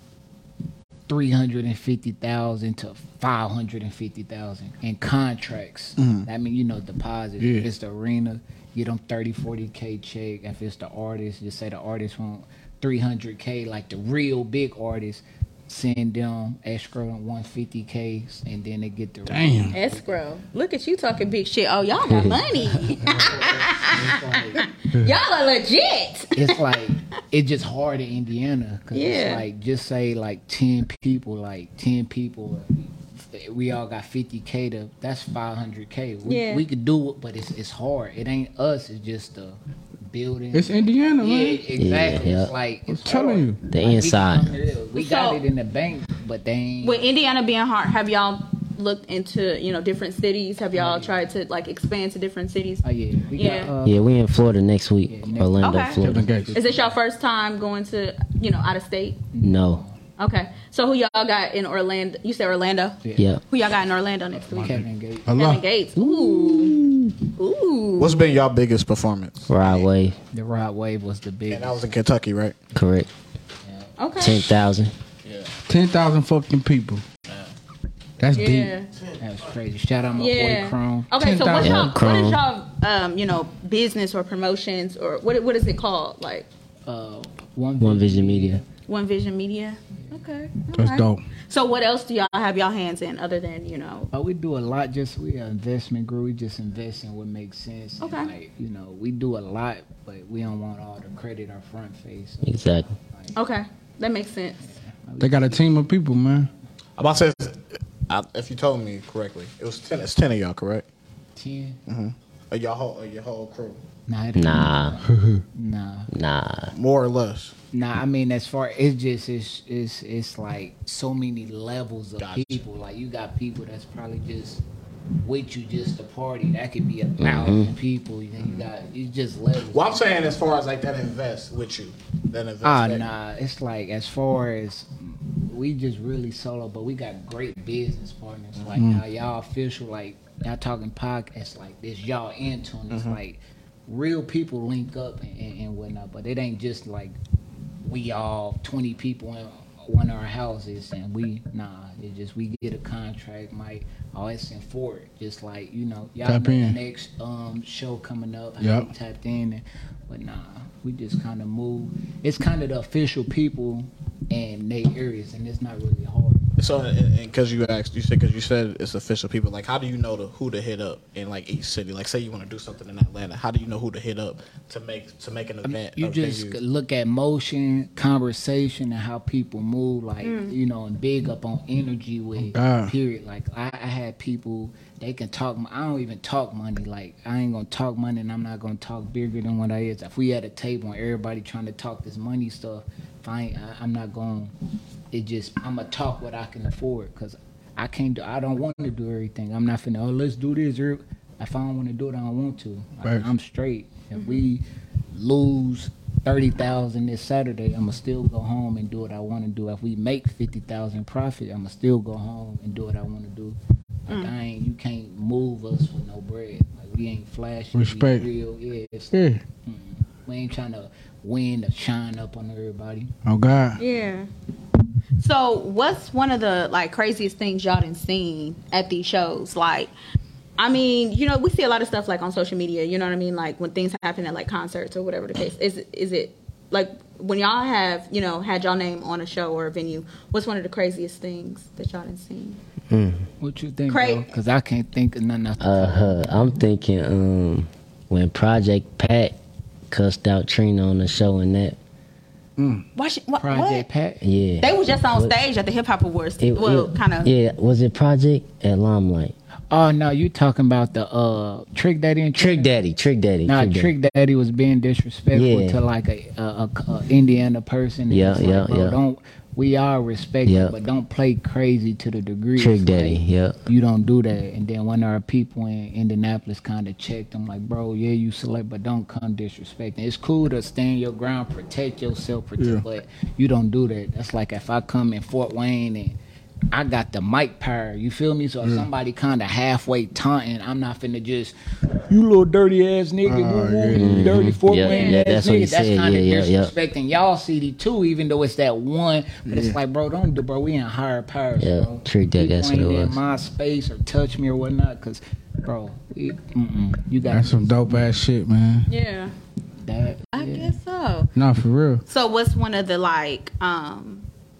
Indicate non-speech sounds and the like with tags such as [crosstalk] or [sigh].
three hundred and fifty thousand to five hundred and fifty thousand in contracts. I mean, you know, deposits. If Yeah. it's the arena, get them 30, 40 k check. If it's the artist, just say the artist want three hundred k, like the real big artists. Send them escrow one fifty k, and then they get the Damn. Escrow. Look at you talking big shit. Oh, y'all [laughs] got money. [laughs] y'all are legit. it's like it's just hard in Indiana because Yeah. it's like just say like ten people, like ten people, we all got fifty k to that's five hundred k. We Yeah. we could do it, but it's it's hard. It ain't us. It's just the building. It's Indiana, yeah, man. exactly. Yeah, yeah. It's like I'm it's telling hard. you. The Like, we inside. come here, We got So- it in the bank, but they ain't. With Indiana being hard, have y'all looked into you know different cities? Have y'all tried to like expand to different cities? oh yeah, we Yeah. got. Uh, Yeah, we in Florida next week. next- Orlando, Okay. Florida. Kevin Gates. Is this y'all first time going to you know out of state? No. Okay. So who y'all got in Orlando? You said Orlando. Yeah. Who y'all got in Orlando next week? Kevin Gates. Kevin Allah. Gates. Ooh. Ooh. What's been y'all biggest performance? Right way. The Rod Wave was the big. And that was in Kentucky, right? Correct. Ten Okay. thousand. Ten thousand fucking people. That's Yeah. deep. That was crazy. Shout out my Yeah. boy Chrome. Okay. So what 10,000. y'all, what is Chrome. y'all, um, you know, business or promotions or what? What is it called? Like Uh, one One Vision Media. One Vision Media. Okay. That's alright. dope. So what else do y'all have y'all hands in other than you know? Uh, we do a lot. Just we an investment group. We just invest in what makes sense. Okay. And like, you know, we do a lot, but we don't want all the credit or front face. Exactly. Okay, that makes sense. They got a team of people, man. [laughs] I'm about to say, I, if you told me correctly, it was ten. It's ten of y'all, correct? Ten. Of y'all whole, of your whole crew, Nah. it- Nah. Nah. Nah. more or less. Nah. I mean, as far it's just it's it's it's like so many levels of people. Like you got people that's probably just with you just to party. That could be a 1000 Mm-hmm. people. You, you got it's just levels. Well, I'm saying as far as like that invest with you, that invest. Ah, that- nah. It's like as far as we just really solo, but we got great business partners. Like now, y'all official, like y'all talking podcasts like this. Y'all into it. It's like real people link up and, and, and whatnot, but it ain't just like we all twenty people in one of our houses and we nah. It just we get a contract, Mike. Oh, it's in Fort. Just like you know, y'all Tap know in. the next um show coming up. how Yep. we Tapped in, and, but nah we just kind of move. It's kind of the official people and they areas, and it's not really hard. So, and because you asked, you said because you said it's official people. Like, how do you know to, who to hit up in like each city? Like, say you want to do something in Atlanta, how do you know who to hit up to make to make an event? You of just venue? look at motion, conversation, and how people move, like you know, and big up on energy with Oh, God. period. Like I, I had people they can talk. m- I don't even talk money. Like I ain't gonna talk money, and I'm not gonna talk bigger than what I is. If we at a table and everybody trying to talk this money stuff, fine. I, I'm not gonna. It just I'm gonna talk what I can afford because I can't do. I don't want to do everything. I'm not finna. Oh, let's do this. Or if I don't want to do it, I don't want to. I, Right. I'm straight. If we lose thirty thousand this Saturday, I'ma still go home and do what I want to do. If we make fifty thousand profit, I'ma still go home and do what I want to do. Like I ain't, you can't move us with no bread. Like we ain't flashy. Respect. We real. Yeah. It's, Yeah. We ain't trying to win or shine up on everybody. Oh God. Yeah. So, what's one of the like craziest things y'all done seen at these shows? Like, I mean, you know, we see a lot of stuff like on social media. You know what I mean? Like when things happen at like concerts or whatever the case. Is is it like when y'all have you know had y'all name on a show or a venue? What's one of the craziest things that y'all done seen? What you think, Cra- bro? Because I can't think of nothing. Else. Uh, I'm thinking um, when Project Pat cussed out Trina on the show and that. Why she, what, what? Project Pat. Yeah. They were just on What- stage at the Hip Hop Awards. It- well, it- kind of. Yeah, was it Project at Limelight? Oh no, you talking about the uh trick daddy and Trick Daddy, Trick Daddy. Nah, Daddy. Trick Daddy was being disrespectful Yeah. to like a, a, a, a Indiana person. Yeah, It's like, yeah, bro, yeah. Don't we are respected, Yeah. but don't play crazy to the degree. Trick it's Daddy, like, yeah. You don't do that. And then one of our people in Indianapolis kind of checked them, like, bro, yeah, you select, but don't come disrespecting. It's cool to stand your ground, protect yourself, protect, but you don't do that. That's like if I come in Fort Wayne and. I got the mic power, you feel me? Mm. So if somebody kind of halfway taunting, I'm not finna just, you little dirty ass nigga, woo, woo, you dirty Fort Ah, Mm-hmm. Yeah, Wayne yeah, ass that's nigga. what he that's said. kind of Yeah, yeah, yeah. disrespecting y'all city too, even though it's that one. But it's like, bro, don't do, bro. We in higher powers, Yeah, bro. treat that- People that's what ain't it in was. my space or touch me or whatnot, cause, bro, it, mm-mm, you got That's some dope ass shit, man. Yeah, that. I yeah. guess so. Nah, for real. So what's one of the like um